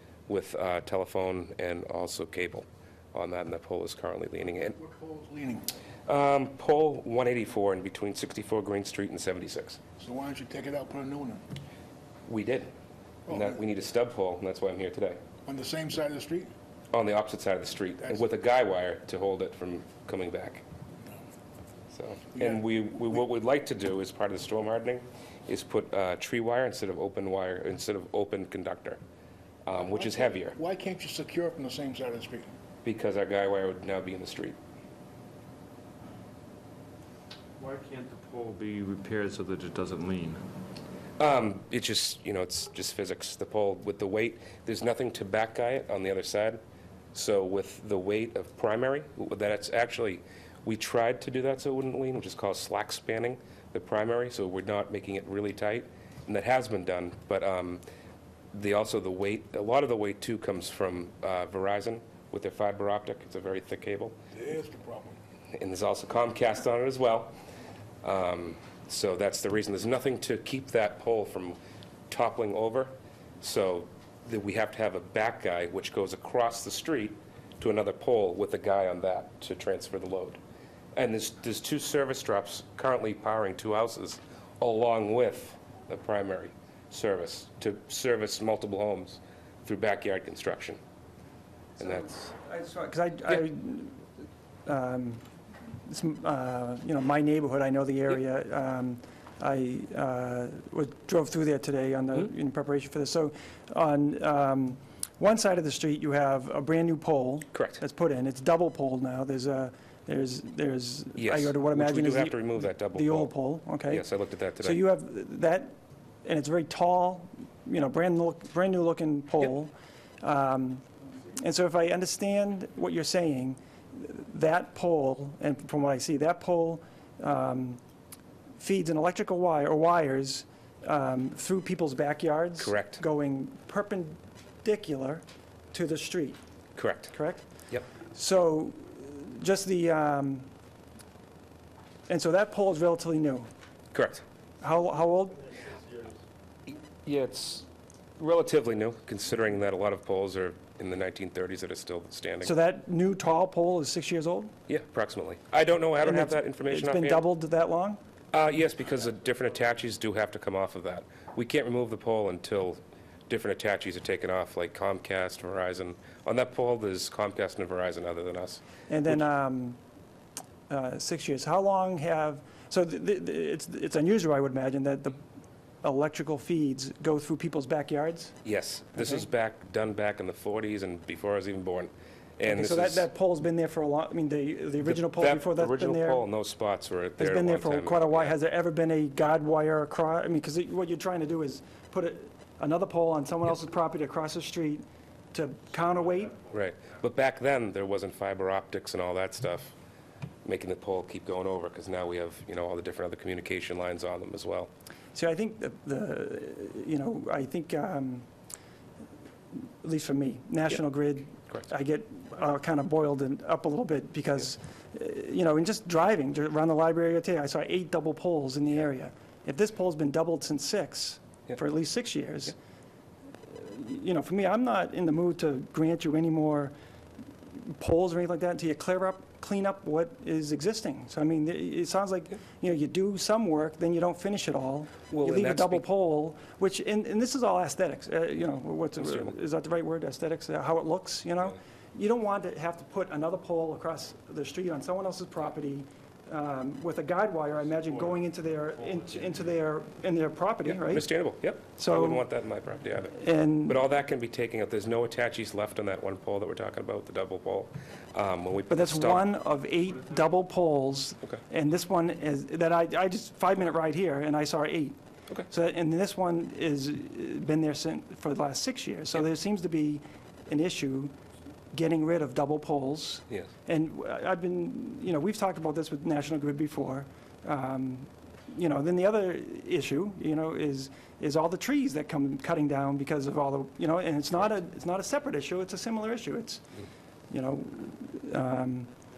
with uh, telephone and also cable on that, and the pole is currently leaning in. What pole's leaning? Um, Pole 184 in between 64 Green Street and 76. So why don't you take it out, put a new one in? We did. And that, we need a stub pole, and that's why I'm here today, On the same side of the street? on the opposite side of the street, and with a guy wire to hold it from coming back. So, and we, we, what we'd like to do as part of the storm hardening is put uh, tree wire instead of open wire, instead of open conductor, um, which is heavier, Why can't you secure it from the same side of the street? because our guy wire would now be in the street. Why can't the pole be repaired so that it doesn't lean? Um, It's just, you know, it's just physics. The pole, with the weight, there's nothing to back guy it on the other side. So with the weight of primary, that's actually, we tried to do that so it wouldn't lean, which is called slack spanning the primary, so we're not making it really tight. And that has been done, but um, the, also the weight, a lot of the weight too comes from uh, Verizon with their fiber optic. It's a very thick cable. There's the problem. And there's also Comcast on it as well. Um, So that's the reason. There's nothing to keep that pole from toppling over. So that we have to have a back guy, which goes across the street to another pole with a guy on that to transfer the load. And there's, there's two service drops currently powering two houses along with the primary service to service multiple homes through backyard construction. And that's. Because I, I, um, it's, uh, you know, my neighborhood, I know the area. Um, I uh, was- drove through there today on Mm-hmm. the, in preparation for this. So on um, one side of the street, you have a brand-new pole. Correct. That's put in. It's double pole now. There's a, there's, there's. Yes, I would which what we imagine do is have the- to remove that double The old pole, okay. Yes, I looked at that today. So you have that, and it's very tall, you know, brand look, brand new looking pole. Um, And so if I understand what you're saying, that pole, and from what I see, that pole um, feeds an electrical wire, or wires, um, through people's backyards. Correct. Going perpendicular to the street, Correct. correct? Yep. So just the, um, and so that pole is relatively new. Correct. How, how old? Yeah, it's relatively new, considering that a lot of poles are in the 1930s that are still standing. So that new tall pole is six years old? Yeah, approximately. I don't know, I don't And have it's- that information It's been offhand. doubled that long? Uh, yes, because the different attaches do have to come off of that. We can't remove the pole until different attaches are taken off, like Comcast, Verizon. On that pole, there's Comcast and Verizon other than us. And then, um, uh, six years, how long have, so th- th- th- it's it's unusual, I would imagine, that the electrical feeds go through people's backyards? Yes, this is back, done back in the 40s and before I was even born. And Okay, this So that, is- that pole's been there for a long, I mean, the, the the- original pole that before that's been Original pole there? and those spots were there Has at been there one for time. quite a while. Yeah. Has there ever been a guide wire across, I mean, because what you're trying to do is put a- another pole on someone else's property across the street to counterweight? Right, but back then, there wasn't fiber optics and all that stuff, making the pole keep going over, because now we have, you know, all the different other communication lines on them as well. See, I think the- the, you know, I think, um, at least for me, National Grid, Correct. I get uh, kind of boiled and up a little bit because, uh, you know, in just driving ju- around the library area today, I saw eight double poles in the area. If this pole's been doubled since six, Yeah. for at least six years, uh, you know, for me, I'm not in the mood to grant you any more polls or anything like that until you clear up, clean up what is existing. So I mean, it, it sounds like, you know, you do some work, then you don't finish it all. Well, You and leave a that's double be- pole, which, and, and this is all aesthetics, uh, you know, what's, Understandable. is that the right word, aesthetics, uh, how it looks, you know? You don't want to have to put another pole across the street on someone else's property um, with a guide wire, I imagine, going into their, into into their, in their property, right? Understandable, yep. I So- wouldn't want that in my property either. And But all that can be taken out, there's no attaches left on that one pole that we're talking about, the double pole. Um, When we But put the that's stub- one of eight double poles. Okay. And this one is, that I, I just, five-minute ride here, and I saw eight. Okay. So, and this one is, uh, been there since, for the last six years. So there seems to be an issue getting rid of double poles. Yes. And w- I've been, you know, we've talked about this with National Grid before. Um, You know, then the other issue, you know, is, is all the trees that come cutting down because of all the, you know, and it's not a, it's not a separate issue, it's a similar issue. It's, you know, um,